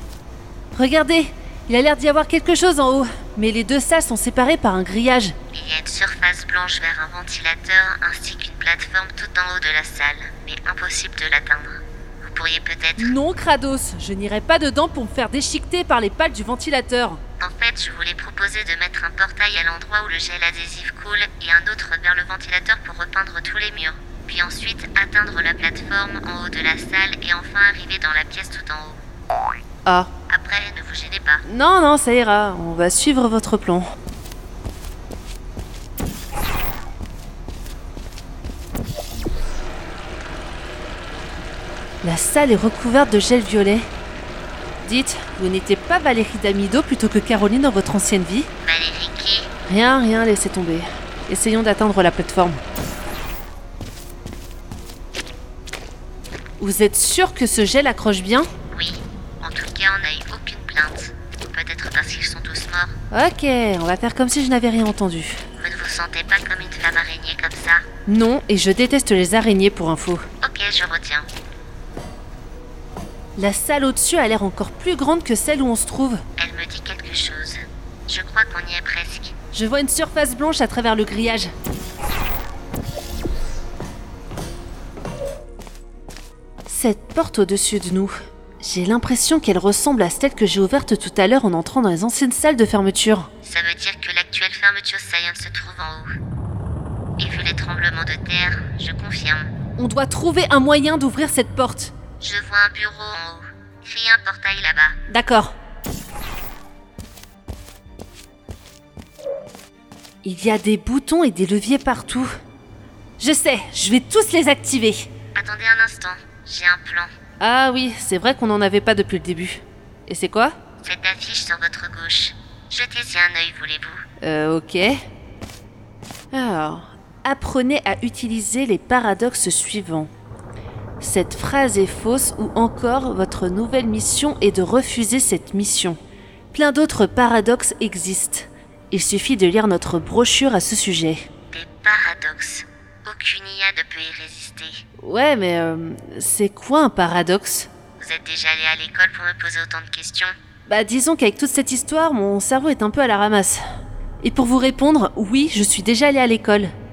Regardez, il a l'air d'y avoir quelque chose en haut, mais les deux salles sont séparées par un grillage. Il y a une surface blanche vers un ventilateur ainsi qu'une plateforme tout en haut de la salle, mais impossible de l'atteindre. Vous pourriez peut-être. Non, Kratos, je n'irai pas dedans pour me faire déchiqueter par les pales du ventilateur. En fait, je voulais proposer de mettre un portail à l'endroit où le gel adhésif coule et un autre vers le ventilateur pour repeindre tous les murs. Puis ensuite atteindre la plateforme en haut de la salle et enfin arriver dans la pièce tout en haut. Ah, Après, ne vous gênez pas. non, non, ça ira, on va suivre votre plan. La salle est recouverte de gel violet. Dites, vous n'étiez pas Valérie Damido plutôt que Caroline dans votre ancienne vie Valérie qui Rien, rien, laissez tomber. Essayons d'atteindre la plateforme. Vous êtes sûr que ce gel accroche bien Oui. En tout cas, on n'a eu aucune plainte. Peut-être parce qu'ils sont tous morts. Ok, on va faire comme si je n'avais rien entendu. Vous ne vous sentez pas comme une femme araignée comme ça. Non, et je déteste les araignées pour info. Ok, je retiens. La salle au-dessus a l'air encore plus grande que celle où on se trouve. Elle me dit quelque chose. Je crois qu'on y est presque. Je vois une surface blanche à travers le grillage. Cette porte au-dessus de nous. J'ai l'impression qu'elle ressemble à celle que j'ai ouverte tout à l'heure en entrant dans les anciennes salles de fermeture. Ça veut dire que l'actuelle fermeture Science se trouve en haut. Et vu les tremblements de terre, je confirme. On doit trouver un moyen d'ouvrir cette porte. Je vois un bureau en haut. Il y a un portail là-bas. D'accord. Il y a des boutons et des leviers partout. Je sais, je vais tous les activer. Attendez un instant. J'ai un plan. Ah oui, c'est vrai qu'on n'en avait pas depuis le début. Et c'est quoi Cette affiche sur votre gauche. Jetez-y un œil, voulez-vous. Euh, ok. Alors, apprenez à utiliser les paradoxes suivants. Cette phrase est fausse ou encore votre nouvelle mission est de refuser cette mission. Plein d'autres paradoxes existent. Il suffit de lire notre brochure à ce sujet. Des paradoxes. Aucune IA ne peut y résister. Ouais, mais euh, c'est quoi un paradoxe Vous êtes déjà allé à l'école pour me poser autant de questions Bah disons qu'avec toute cette histoire, mon cerveau est un peu à la ramasse. Et pour vous répondre, oui, je suis déjà allée à l'école.